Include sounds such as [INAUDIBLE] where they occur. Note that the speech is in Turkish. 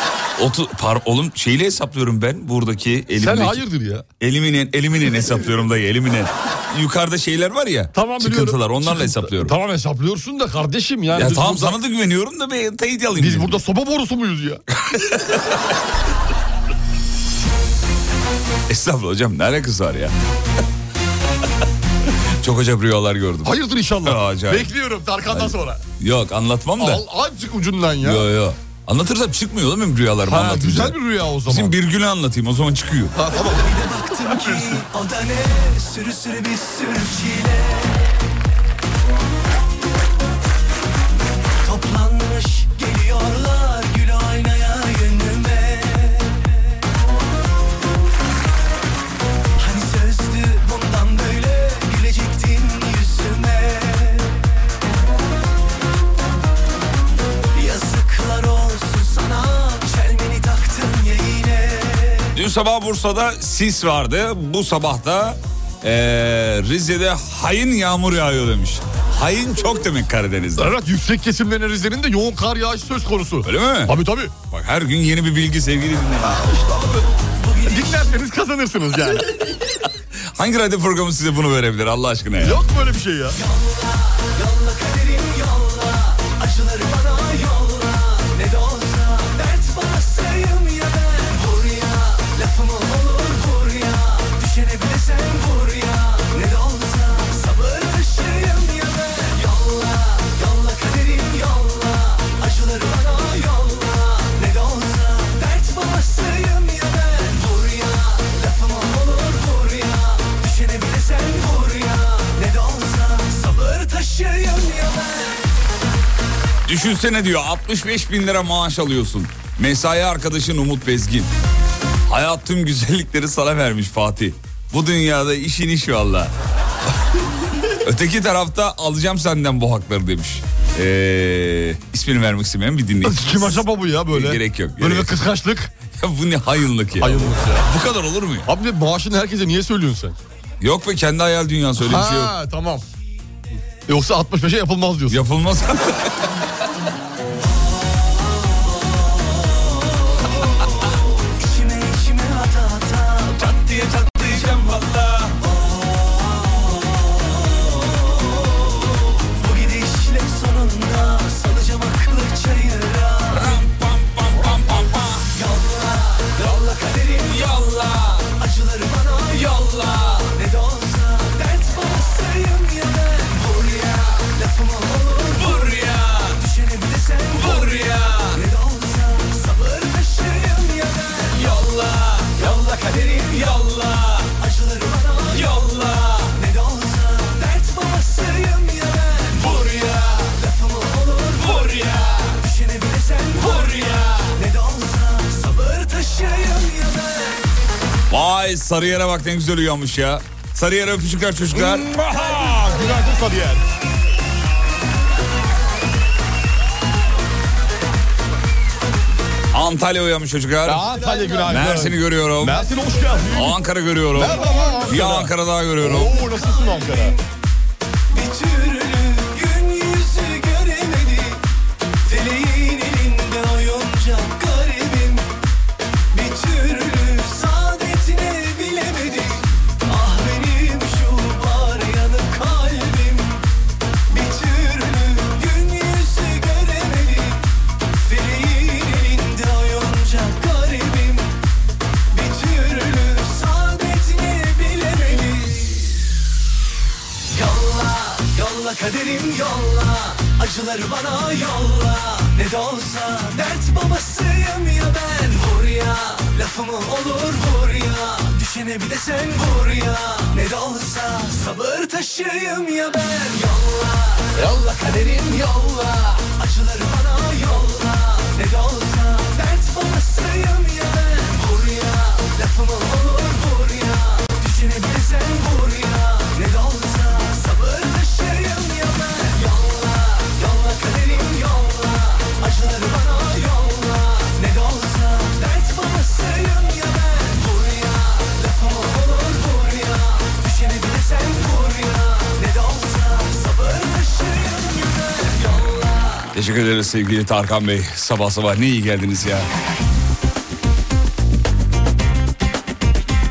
Otu, par, oğlum şeyle hesaplıyorum ben buradaki Sen elimdeki. hayırdır ya. Eliminen, eliminen hesaplıyorum dayı eliminen. Yukarıda şeyler var ya. Tamam biliyorum. Çıkıntılar onlarla Çıkıntı- hesaplıyorum. Tamam hesaplıyorsun da kardeşim yani. Ya biz tamam burada, sana da güveniyorum da bir teyit alayım. Biz dedim. burada soba borusu [LAUGHS] muyuz ya? Estağfurullah hocam ne alakası var ya? [LAUGHS] Çok acayip rüyalar gördüm. Hayırdır inşallah. Ya, acayip. Bekliyorum Tarkan'dan sonra. Yok anlatmam da. Al azıcık ucundan ya. Yo yo. Anlatırsam çıkmıyor oğlum benim rüyalarımı Ha, anlatınca. güzel bir rüya o zaman. Bizim bir günü anlatayım o zaman çıkıyor. Ha, tamam. Baktım ki o da ne sürü sürü bir sürü çile Toplanmış geliyorlar gül oynaya gönlüme Hani sözdü bundan böyle gülecektin yüzüme Yazıklar olsun sana çelmeni taktın ya yine Dün sabah Bursa'da sis vardı. Bu sabah da eee, Rize'de hain yağmur yağıyor demiş. Hain çok demek Karadeniz'de. Evet yüksek kesimlerin Rize'nin de yoğun kar yağışı söz konusu. Öyle mi? Tabii tabii. Bak her gün yeni bir bilgi sevgili dinleyenler. Dinlerseniz [LAUGHS] kazanırsınız yani. Hangi radyo programı size bunu verebilir Allah aşkına ya? Yok böyle bir şey ya. Yolla kaderim yolla Acıları bana yolla Ne de olsa dert bastayım ya ben Vur ya lafıma olur vur ya Düşene bile sen vur ya Ne de olsa sabır taşıyım ya ben Yolla yolla kaderim yolla Acıları bana yolla Ne de olsa dert bastayım ya ben Vur ya lafıma olur vur ya Düşene bile sen vur ya Ne de olsa sabır taşıyım ya ben Düşünsene diyor 65 bin lira maaş alıyorsun. Mesai arkadaşın Umut Bezgin. Hayat tüm güzellikleri sana vermiş Fatih. Bu dünyada işin iş valla. [LAUGHS] Öteki tarafta alacağım senden bu hakları demiş. Ee, ismini vermek istemeyen bir dinleyici. Kim acaba bu ya böyle? Gerek yok, Böyle gerek bir kıskançlık. [LAUGHS] Ya bu ne hayınlık ya. Hayırlısı ya. Bu kadar olur mu ya? Abi maaşını herkese niye söylüyorsun sen? Yok be kendi hayal dünyası öyle bir şey yok. ha tamam. Yoksa 65'e yapılmaz diyorsun. Yapılmaz. [LAUGHS] İçime içime ata ata Pat diye çatlayacağım valla Bu gidişle sonunda Salacağım aklı çayıra Yolla, yolla kaderim yolla Acıları bana yolla Ne de olsa dert bastayım ya ben Vur ya, lafıma olur Vur ya, düşene bile sen Vur ya, ne de olsa sabır taşıyım ya ben Yolla, yolla kaderim yolla Acıları bana yolla Ne de olsa dert bastayım ya ben Vur ya, lafıma olur Vur ya, düşene bile sen Vur ya, ne de olsa sabır taşıyım ya ben Vay Sarıyer'e bak ne güzel uyanmış ya. Sarıyer'e öpücükler çocuklar. Günaydın Sarıyer. Antalya uyanmış çocuklar. Antalya günaydın. Mersin'i görüyorum. Mersin hoş geldin. Ankara görüyorum. Merhaba. Bir Ankara daha görüyorum. Oo nasılsın Ankara? Bir türlü gün yüzü göremedi Feleğin elinde oyuncak garibim Bir türlü saadetine bilemedi Ah benim şu var yanık kalbim Bir türlü gün yüzü göremedi Feleğin elinde oyuncak garibim Bir türlü saadetine bilemedi Yolla, yolla kaderim yolla Acıları bana yolla Ne de olsa dert babasıyım ya ben Vur ya, lafımı olur vur ya Düşene bir de sen vur ya Ne de olsa sabır taşıyım ya ben Yolla, yolla kaderim yolla Acıları bana yolla Ne de olsa dert babasıyım ya ben Vur ya, lafımı olur vur ya Düşene bir de sen vur ya Ne de olsa sabır taşıyım ya ben Yolla, yolla kaderim yolla Acıları bana yolla Ne de olsa dert babasıyım ya ben Vur ya, lafım olur vur ya Düşene bir de sen vur ya Ne de olsa sabır taşıyım ya ben Yolla Teşekkür ederiz sevgili Tarkan Bey. Sabah sabah ne iyi geldiniz ya.